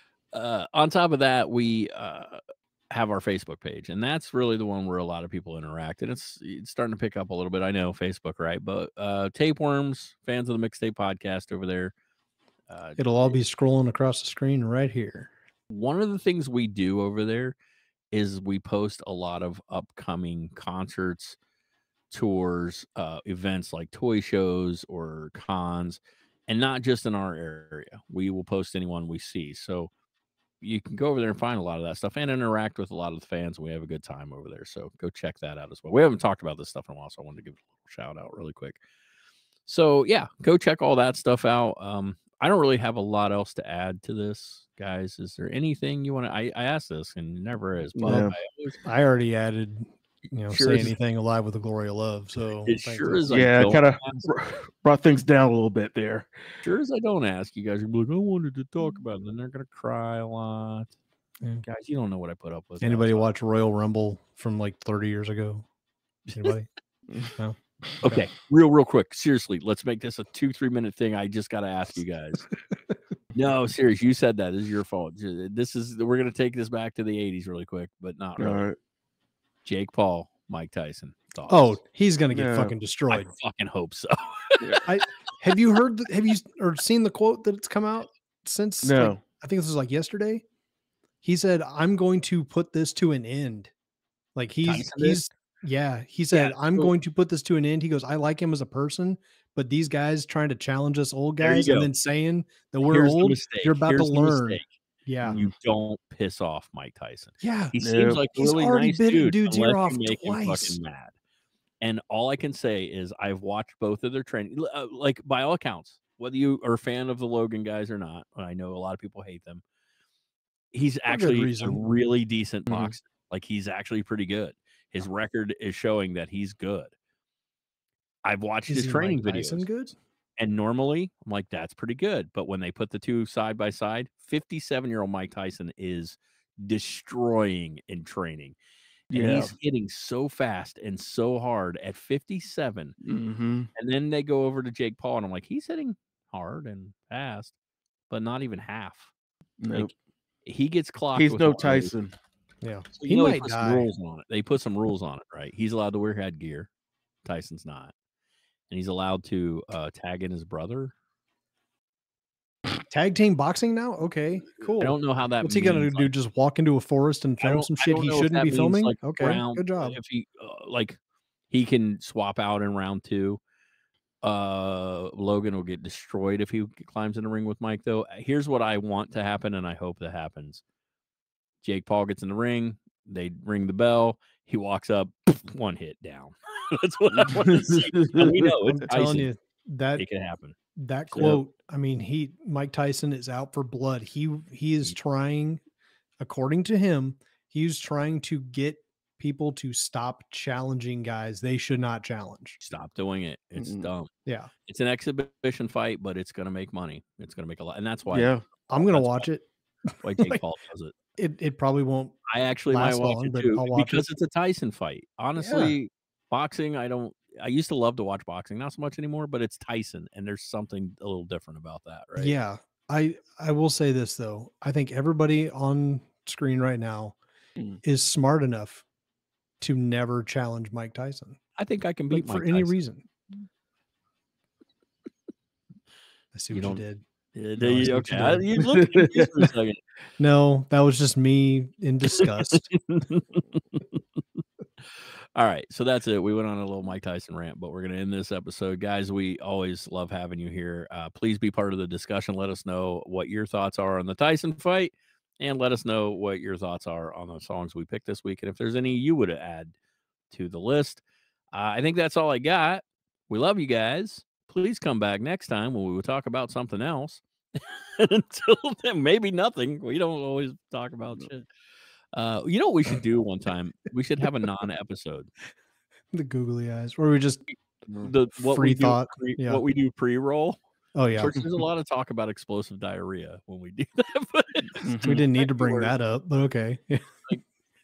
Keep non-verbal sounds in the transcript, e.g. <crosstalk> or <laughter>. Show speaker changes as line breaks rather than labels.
uh, on top of that, we uh, have our Facebook page, and that's really the one where a lot of people interact, and it's it's starting to pick up a little bit. I know Facebook, right? But uh, tapeworms, fans of the mixtape podcast over there. Uh,
It'll all be scrolling across the screen right here.
one of the things we do over there is we post a lot of upcoming concerts, tours, uh, events like toy shows or cons, and not just in our area. We will post anyone we see. So you can go over there and find a lot of that stuff and interact with a lot of the fans. We have a good time over there. So go check that out as well. We haven't talked about this stuff in a while, so I wanted to give a little shout out really quick. So yeah, go check all that stuff out. Um, I don't really have a lot else to add to this, guys. Is there anything you want to? I, I asked this and never is. But
Yeah.
I always,
I already added, you know,
Sure
say
is-
anything alive with the glory of love. So
it sure
you.
as I
yeah,
don't
kind of brought things down a little bit there.
sure as I don't ask you guys, are like, I wanted to talk mm-hmm. about it. And then they're gonna cry a lot.
Yeah.
Guys, you don't know what I put up with.
Anybody
outside.
watch Royal Rumble from like 30 years ago? Anybody? no. <laughs>
Okay, real, real quick. Seriously, let's make this a two, three minute thing. I just got to ask you guys. <laughs> no, serious. You said that. This is your fault. This is, we're going to take this back to the 80s really quick, but not
All
really.
right.
Jake Paul, Mike Tyson. Thoughts?
Oh, he's gonna get
Yeah.
fucking destroyed.
I fucking hope so.
Have you heard? The, have you or seen the quote that's come out since? like,
No.
I think this was like yesterday. He said, "I'm going to put this to an end." Like he's
Tyson did?
he's yeah. He said, "I'm
so-
going to put this to an end." He goes, "I like him as a person, but these guys trying to challenge us old guys and
go.
then saying that we're
Here's
old, you're about
Here's
to learn."
mistake.
Yeah,
You don't piss off Mike Tyson.
yeah.
He
Nope.
seems like
He's
really
already
nice
bit a
dude,
dude's ear
unless
off
you make him
twice.
fucking mad. And all I can say is I've watched both of their training. uh, Like by all accounts, whether you are a fan of the Logan guys or not, I know a lot of people hate them. He's
good
actually a really decent
Mhm.
boxer. Like he's actually pretty good. His record is showing that he's good. I've watched
Is
his
he
training
Mike Tyson
videos,
good?
And normally I'm like, that's pretty good. But when they put the two side by side, 57 year old Mike Tyson is destroying in training. And
Yeah.
he's hitting so fast and so hard at 57.
hmm
And then they go over to Jake Paul, and I'm like, he's hitting hard and fast, but not even half.
Nope.
He gets clocked.
He's no
one of
Tyson.
Yeah,
So
he
you know they
might
put some
die.
rules on it. They put some rules on it, right? He's allowed to wear headgear. Tyson's not. And he's allowed to uh, tag in his brother.
Tag team boxing now? Okay, cool.
I don't know how that
What's he gonna do?
like,
just walk into a forest and film some shit he shouldn't be
means,
filming?
like,
okay,
round-
good job.
If he uh, like, he can swap out in round two. Uh, Logan will get destroyed if he climbs in the ring with Mike. Though, here's what I want to happen, and I hope that happens. Jake Paul gets in the ring. They ring the bell. He walks up, <sniffs> one hit down. <laughs> That's what I want to see. And we know it's <laughs>
I'm telling
Tyson.
you that
It can happen.
that
So-
quote. I mean, he Mike Tyson is out for blood. He he is trying, according to him, he's trying to get people to stop challenging guys they should not challenge.
Stop doing it. It's
Mm-mm.
dumb.
Yeah,
It's an exhibition fight, but it's gonna make money. It's gonna make a lot, and that's why.
yeah.
I'm gonna
That's why-
watch it.
why Jake <laughs>
Like-
Paul does it.
It it probably won't.
I actually might watch
long,
it too
watch
because
it.
it's a Tyson fight. Honestly, boxing, I don't. I used to love to watch boxing, not so much anymore. But it's Tyson, and there's something a little different about that, right?
Yeah, I I will say this though. I think everybody on screen right now
Mm.
is smart enough to never challenge Mike Tyson.
I think I can beat
like for
Mike
any reason. <laughs> I see what you
don't-
did.
Yeah,
No,
you-
you
okay, I- you for a second. <laughs>
No, that was just me in disgust. <laughs>
All right, so that's it. We went on a little Mike Tyson rant, but we're going to end this episode, guys. We always love having you here. Uh, please be part of the discussion. Let us know what your thoughts are on the Tyson fight, and let us know what your thoughts are on the songs we picked this week, and if there's any you would add to the list. Uh, I think that's all I got. We love you guys. Please come back next time when we will talk about something else. <laughs> Until then, maybe nothing. We don't always talk about shit. Uh, you know what we should do one <laughs> time? We should have a non-episode.
the googly eyes, where we just
The what
Free
we do
thought,
pre,
yeah.
what we do pre-roll.
oh yeah,
there's a <laughs> lot of talk about explosive diarrhea when we do <laughs> that. But
we didn't need to bring that up, but okay.